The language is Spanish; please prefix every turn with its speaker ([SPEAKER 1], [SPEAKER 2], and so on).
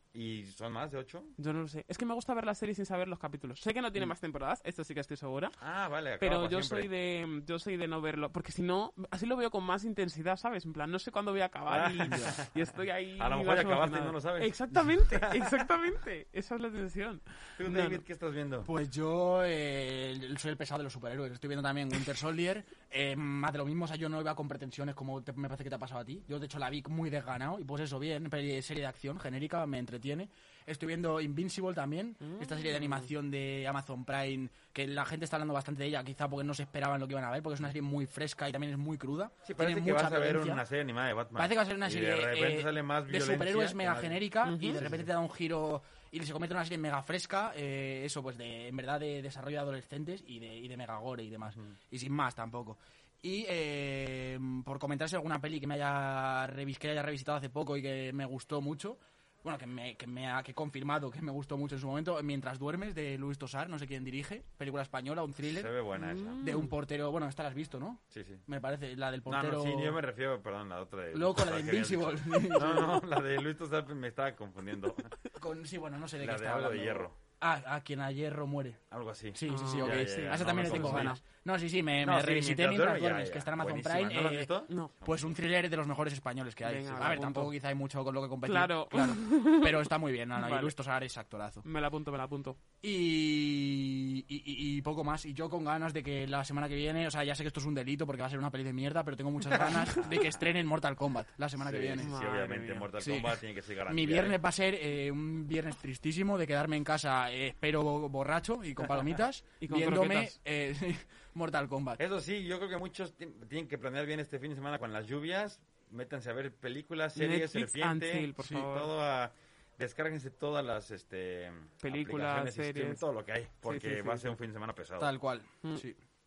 [SPEAKER 1] ¿Y son más de 8?
[SPEAKER 2] Yo no lo sé. Es que me gusta ver la serie sin saber los capítulos. Sé que no tiene más temporadas, esto sí que estoy segura.
[SPEAKER 1] Ah, vale,
[SPEAKER 2] Pero yo
[SPEAKER 1] siempre.
[SPEAKER 2] soy de yo soy de no verlo, porque si no, así lo veo con más intensidad, ¿sabes? En plan, no sé cuándo voy a acabar y, y estoy ahí.
[SPEAKER 1] A lo mejor ya acabaste y no lo sabes.
[SPEAKER 2] Exactamente, exactamente. Esa es la tensión.
[SPEAKER 1] ¿Tú,
[SPEAKER 2] No,
[SPEAKER 1] David,
[SPEAKER 2] no.
[SPEAKER 1] qué estás viendo?
[SPEAKER 3] Pues yo eh, soy el pesado de los superhéroes. Estoy viendo también Winter Soldier. Eh, más de lo mismo, o sea, yo no iba con pretensiones como te- me parece que te ha pasado a ti. Yo, de hecho, la vi muy desganado. Y pues eso, bien, serie de acción genérica, me entretiene. Estoy viendo Invincible también, esta serie de animación de Amazon Prime, que la gente está hablando bastante de ella, quizá porque no se esperaban lo que iban a ver, porque es una serie muy fresca y también es muy cruda.
[SPEAKER 1] Sí,
[SPEAKER 3] Tiene
[SPEAKER 1] parece que
[SPEAKER 3] mucha
[SPEAKER 1] vas a ver
[SPEAKER 3] violencia.
[SPEAKER 1] una serie animada de Batman.
[SPEAKER 3] Parece que va a ser una
[SPEAKER 1] Y
[SPEAKER 3] serie
[SPEAKER 1] de repente
[SPEAKER 3] eh,
[SPEAKER 1] sale más
[SPEAKER 3] de superhéroes mega
[SPEAKER 1] nadie.
[SPEAKER 3] genérica y
[SPEAKER 2] Ujú.
[SPEAKER 3] de
[SPEAKER 2] Sí,
[SPEAKER 3] repente
[SPEAKER 1] sí.
[SPEAKER 3] te da un giro y se convierte en una serie mega fresca, eh, eso pues de en verdad de desarrollo de adolescentes y de, y de mega gore y demás. Y sin más tampoco. Y eh, por comentarse alguna peli que me haya, revis que haya revisitado hace poco y que me gustó mucho, bueno, que me, que me ha que he confirmado que me gustó mucho en su momento, Mientras duermes, de Luis Tosar, no sé quién dirige, película española, un
[SPEAKER 1] Se
[SPEAKER 3] thriller,
[SPEAKER 1] ve buena esa.
[SPEAKER 3] de un portero, bueno, esta la has visto, ¿no?
[SPEAKER 1] Sí, sí.
[SPEAKER 3] Me parece, la del
[SPEAKER 1] No,
[SPEAKER 3] portero...
[SPEAKER 1] no, sí, yo me refiero, perdón, la otra de...
[SPEAKER 3] Luego con la de. Invincible.
[SPEAKER 1] No, no, la de Luis Tosar me estaba confundiendo.
[SPEAKER 3] Con, sí, bueno, no sé de
[SPEAKER 1] La
[SPEAKER 3] qué
[SPEAKER 1] de
[SPEAKER 3] está hablando.
[SPEAKER 1] de Hierro.
[SPEAKER 3] Ah, a quien a hierro muere.
[SPEAKER 1] Algo así.
[SPEAKER 3] Sí, sí, sí,
[SPEAKER 2] Ah,
[SPEAKER 3] ok.
[SPEAKER 1] ya, ya, ya.
[SPEAKER 3] A esa
[SPEAKER 1] No,
[SPEAKER 3] también
[SPEAKER 1] no
[SPEAKER 3] le tengo ganas. No, sí, sí, me,
[SPEAKER 1] No,
[SPEAKER 3] me
[SPEAKER 1] sí,
[SPEAKER 3] revisité
[SPEAKER 1] mientras
[SPEAKER 3] mientras
[SPEAKER 1] duerme, ya,
[SPEAKER 3] duermes,
[SPEAKER 1] ya.
[SPEAKER 3] que está en Amazon
[SPEAKER 1] Buenísima.
[SPEAKER 3] Prime.
[SPEAKER 1] ¿No lo has
[SPEAKER 3] eh,
[SPEAKER 1] visto?
[SPEAKER 2] No.
[SPEAKER 3] Pues un thriller de los mejores españoles que hay.
[SPEAKER 2] Venga,
[SPEAKER 3] a ver,
[SPEAKER 2] apunto.
[SPEAKER 3] tampoco quizá hay mucho con lo que competir.
[SPEAKER 2] Claro.
[SPEAKER 3] Pero está muy bien, Ana. Y
[SPEAKER 2] Vale.
[SPEAKER 3] Luis Tosar es actorazo.
[SPEAKER 2] Me la apunto, me la apunto.
[SPEAKER 3] Y, y, y- y poco más. Y yo con ganas de que la semana que viene, o sea, ya sé que esto es un delito porque va a ser una peli de mierda, pero tengo muchas ganas de que estrenen Mortal Kombat la semana que
[SPEAKER 1] Sí,
[SPEAKER 3] viene.
[SPEAKER 1] sí, sí,
[SPEAKER 2] Madre
[SPEAKER 1] obviamente
[SPEAKER 2] mía.
[SPEAKER 1] Mortal
[SPEAKER 3] Sí.
[SPEAKER 1] Kombat tiene que ser garantía.
[SPEAKER 3] Mi viernes
[SPEAKER 1] ¿eh?
[SPEAKER 3] va a ser eh, un viernes tristísimo de quedarme en casa, eh, espero bo- borracho y con palomitas,
[SPEAKER 2] Y con
[SPEAKER 3] viéndome eh, Mortal Kombat.
[SPEAKER 1] Eso sí, yo creo que muchos ti- tienen que planear bien este fin de semana con las lluvias. Métanse a ver películas, series,
[SPEAKER 2] Netflix
[SPEAKER 1] Serpiente,
[SPEAKER 2] por
[SPEAKER 1] sí,
[SPEAKER 2] favor.
[SPEAKER 1] todo a- descárguense todas las este,
[SPEAKER 2] Películas, series.
[SPEAKER 1] todo lo que hay, porque
[SPEAKER 2] sí, sí,
[SPEAKER 1] va a
[SPEAKER 2] sí.
[SPEAKER 1] ser un fin de semana pesado.
[SPEAKER 3] Tal cual.
[SPEAKER 2] Mm.
[SPEAKER 3] Sí.